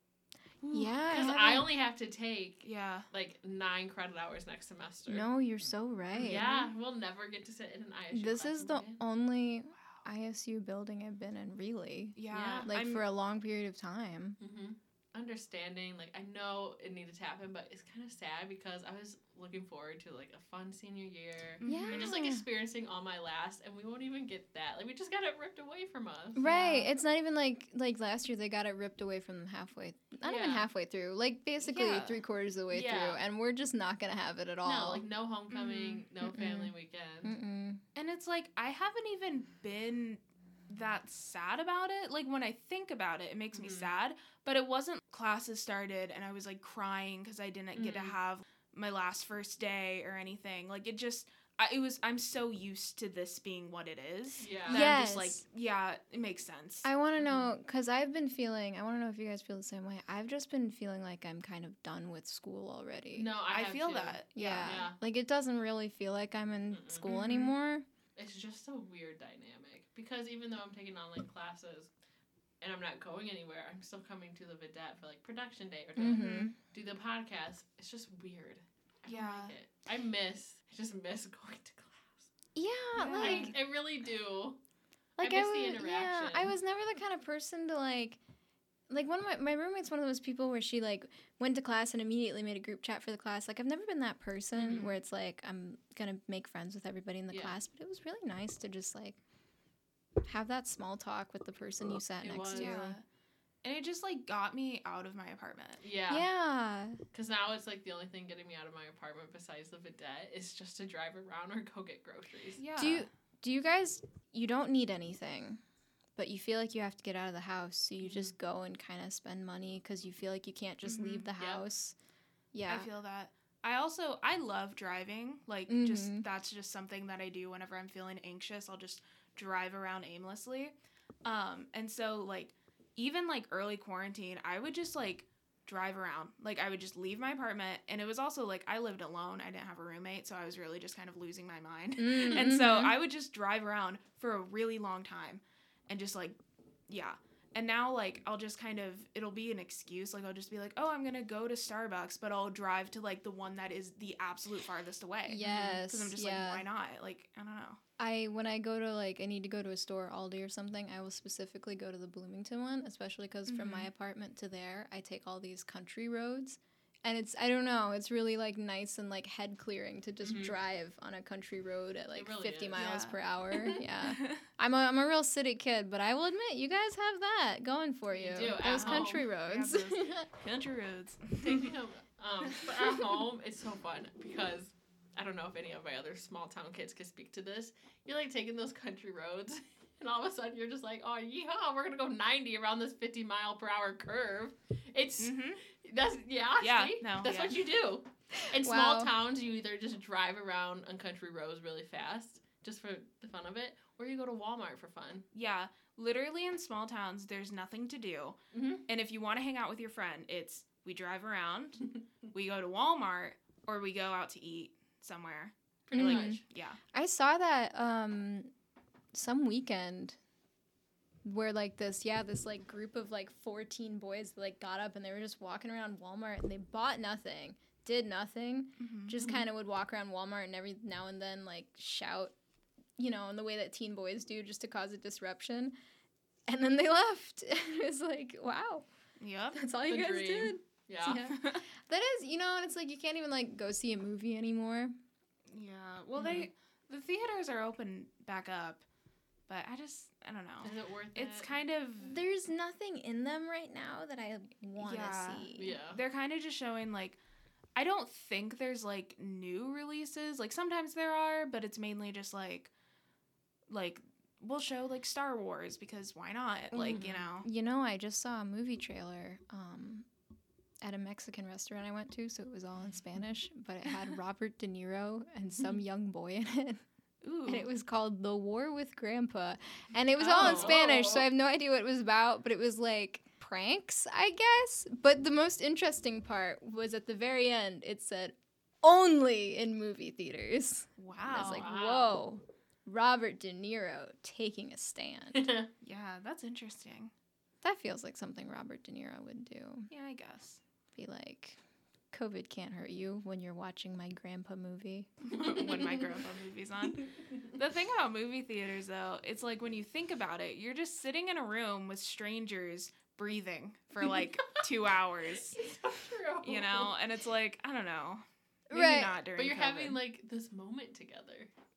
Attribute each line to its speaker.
Speaker 1: yeah.
Speaker 2: because
Speaker 1: haven't-
Speaker 2: I only have to take
Speaker 3: Yeah.
Speaker 2: like nine credit hours next semester.
Speaker 1: No, you're so right.
Speaker 2: Yeah, we'll never get to sit in an ISU.
Speaker 1: This is the
Speaker 2: classroom again.
Speaker 1: only ISU building I've been in, really.
Speaker 3: Yeah.
Speaker 2: Yeah.
Speaker 1: Like
Speaker 3: I'm-
Speaker 1: for a long period of time.
Speaker 2: Mhm. Understanding, like I know it needed to happen, but it's kind of sad because I was looking forward to like a fun senior year.
Speaker 3: Mhm.
Speaker 1: Yeah.
Speaker 2: and just like experiencing all my last and we won't even get that like we just got it ripped away from us
Speaker 1: Right. It's not even like like last year they got it ripped away from them halfway not even
Speaker 2: Yeah.
Speaker 1: halfway through. Like basically
Speaker 3: Yeah.
Speaker 1: three quarters of the way
Speaker 2: Yeah.
Speaker 1: through. And we're just not gonna have it at all.
Speaker 2: no like no homecoming no
Speaker 1: Mm-mm.
Speaker 2: family weekend
Speaker 1: Mm-mm.
Speaker 3: And it's like I haven't even been that sad about it. Like when I think about it, it makes me
Speaker 2: Mhm.
Speaker 3: sad. But it wasn't classes started and I was like crying because I didn't get to
Speaker 2: Mhm.
Speaker 3: have my last first day or anything. Like it just, I, it was. I'm so used to this being what it is.
Speaker 2: Yeah.
Speaker 3: That I'm just like,
Speaker 1: Yes.
Speaker 3: yeah, it makes sense.
Speaker 1: I wanna
Speaker 2: Mhm.
Speaker 1: know because I've been feeling I wanna know if you guys feel the same way. I've just been feeling like I'm kind of done with school already.
Speaker 2: no i,
Speaker 3: I
Speaker 2: have
Speaker 3: feel
Speaker 2: to.
Speaker 3: that.
Speaker 1: Yeah.
Speaker 2: Yeah.
Speaker 1: Like it doesn't really feel like I'm in
Speaker 2: Mm-mm. Mm-hmm.
Speaker 1: school
Speaker 3: Mhm.
Speaker 1: anymore.
Speaker 2: it's just a weird dynamic because even though i'm taking online classes and i'm not going anywhere i'm still coming to the vidette for like production day or to like,
Speaker 1: Mhm.
Speaker 2: do the podcast it's just weird I don't
Speaker 3: Yeah.
Speaker 2: like it. i miss i just miss going to class
Speaker 1: Yeah,
Speaker 3: Yeah.
Speaker 1: like
Speaker 2: i, I really do
Speaker 1: like I,
Speaker 2: miss the
Speaker 1: was, yeah, I
Speaker 2: interaction.
Speaker 1: was never the kind of person to like, like one of my my roommate's one of those people where she like went to class and immediately made a group chat for the class. Like I've never been that person
Speaker 2: Mhm.
Speaker 1: where it's like I'm gonna make friends with everybody in the
Speaker 2: Yeah.
Speaker 1: class. But it was really nice to just like have that small talk with the person you sat
Speaker 2: It
Speaker 1: next
Speaker 2: was.
Speaker 1: to.
Speaker 3: yeah. And it just like got me out of my apartment.
Speaker 2: yeah
Speaker 1: Yeah.
Speaker 2: Because now it's like the only thing getting me out of my apartment besides the vidette is just to drive around or go get groceries.
Speaker 3: Yeah.
Speaker 1: Do you, do you guys? You don't need anything. But you feel like you have to get out of the house, so you just go and kind of spend money because you feel like you can't just
Speaker 3: Mhm.
Speaker 1: leave the
Speaker 2: Mm-hmm. Yep.
Speaker 1: house.
Speaker 3: I
Speaker 1: Yeah.
Speaker 3: feel that. I also I love driving. Like
Speaker 1: Mhm.
Speaker 3: just that's just something that I do whenever I'm feeling anxious. I'll just drive around aimlessly. Um and so like even like early quarantine, I would just like drive around. Like I would just leave my apartment and it was also like I lived alone. I didn't have a roommate, so I was really just kind of losing my mind. And so
Speaker 1: Mhm.
Speaker 3: I would just drive around for a really long time and just like, yeah. And now, like, I'll just kind of, it'll be an excuse. Like, I'll just be like, oh, I'm going to go to Starbucks, but I'll drive to like the one that is the absolute farthest away.
Speaker 1: yes,
Speaker 3: Because I'm just
Speaker 1: yeah.
Speaker 3: like, why not? Like, I don't know.
Speaker 1: I when I go to like I need to go to a store, Aldi or something, I will specifically go to the Bloomington one, especially because from my apartment to there, I take all these country roads, and it's I don't know, it's really like nice and like head clearing to just
Speaker 2: Mhm.
Speaker 1: drive on a country road at like
Speaker 2: really
Speaker 1: 50
Speaker 2: is.
Speaker 1: miles
Speaker 3: Yeah.
Speaker 1: per hour. yeah, I'm a I'm a real city kid, but I will admit you guys have that going for
Speaker 2: You
Speaker 1: you.
Speaker 2: do, at
Speaker 1: Those
Speaker 2: home.
Speaker 1: country
Speaker 3: We have
Speaker 1: roads.
Speaker 3: those. Country roads.
Speaker 2: Take
Speaker 1: Mm-hmm.
Speaker 2: me home. Um, but at home, it's so fun because I don't know if any of my other small town kids could speak to this. You're like taking those country roads, and all of a sudden you're just like, oh, yeehaw, we're gonna go 90 around this 50 mile per hour curve. It's
Speaker 3: hmm
Speaker 2: that's yeah,
Speaker 3: Yeah,
Speaker 2: see?
Speaker 3: no,
Speaker 2: that's
Speaker 3: yeah.
Speaker 2: what you do. In
Speaker 1: Wow.
Speaker 2: small towns, you either just drive around on country roads really fast just for the fun of it, or you go to Walmart for fun.
Speaker 3: Yeah. Literally in small towns, there's nothing to do.
Speaker 1: Mm-hmm.
Speaker 2: Mhm.
Speaker 3: And if you want to hang out with your friend, it's we drive around, we go to Walmart, or we go out to eat somewhere.
Speaker 2: Pretty
Speaker 1: Mhm.
Speaker 2: much.
Speaker 3: Yeah.
Speaker 1: I saw that um some weekend where like this yeah this like group of like 14 boys like got up and they were just walking around Walmart and they bought nothing did nothing
Speaker 3: Mm-hmm.
Speaker 1: just kind of would walk around Walmart and every now and then like shout you know in the way that teen boys do just to cause a disruption and then they left it was like wow
Speaker 3: Yep.
Speaker 1: that's all you
Speaker 2: The
Speaker 1: guys
Speaker 2: dream.
Speaker 1: did
Speaker 2: Yeah.
Speaker 1: Yeah. that is you know and it's like you can't even like go see a movie anymore
Speaker 3: yeah. Well, they
Speaker 1: Mm-hmm.
Speaker 3: the theaters are open back up, but I just I don't know.
Speaker 2: Is it worth it?
Speaker 3: It's kind of
Speaker 1: There's nothing in them right now that I want to
Speaker 3: Yeah.
Speaker 1: see.
Speaker 2: yeah.
Speaker 3: they're kind of just showing like I don't think there's like new releases. Like sometimes there are, but it's mainly just like like we'll show like Star Wars because why not? Like, you
Speaker 2: Mhm.
Speaker 3: know.
Speaker 1: You know, I just saw a movie trailer um, at a Mexican restaurant I went to, so it was all in Spanish, but it had Robert De Niro and some young boy in it,
Speaker 3: Ooh.
Speaker 1: and it was called The War with Grandpa, and it was all in Spanish, so I have no idea what it was about, but it was like pranks, I guess. But the most interesting part was at the very end. It said only in movie theaters.
Speaker 3: Oh, wow.
Speaker 1: And I was like,
Speaker 2: Wow.
Speaker 1: whoa, Robert De Niro taking a stand.
Speaker 3: yeah, that's interesting.
Speaker 1: that feels like something Robert De Niro would do.
Speaker 3: Yeah, I guess.
Speaker 1: Be like, COVID can't hurt you when you're watching my grandpa movie.
Speaker 3: when my grandpa movie's on. The thing about movie theaters, though, it's like when you think about it, you're just sitting in a room with strangers breathing for like two hours,
Speaker 2: It's so true.
Speaker 3: you know? And it's like, I don't know. Maybe
Speaker 1: Right.
Speaker 3: not during
Speaker 2: But you're having
Speaker 3: COVID.
Speaker 2: like this moment together.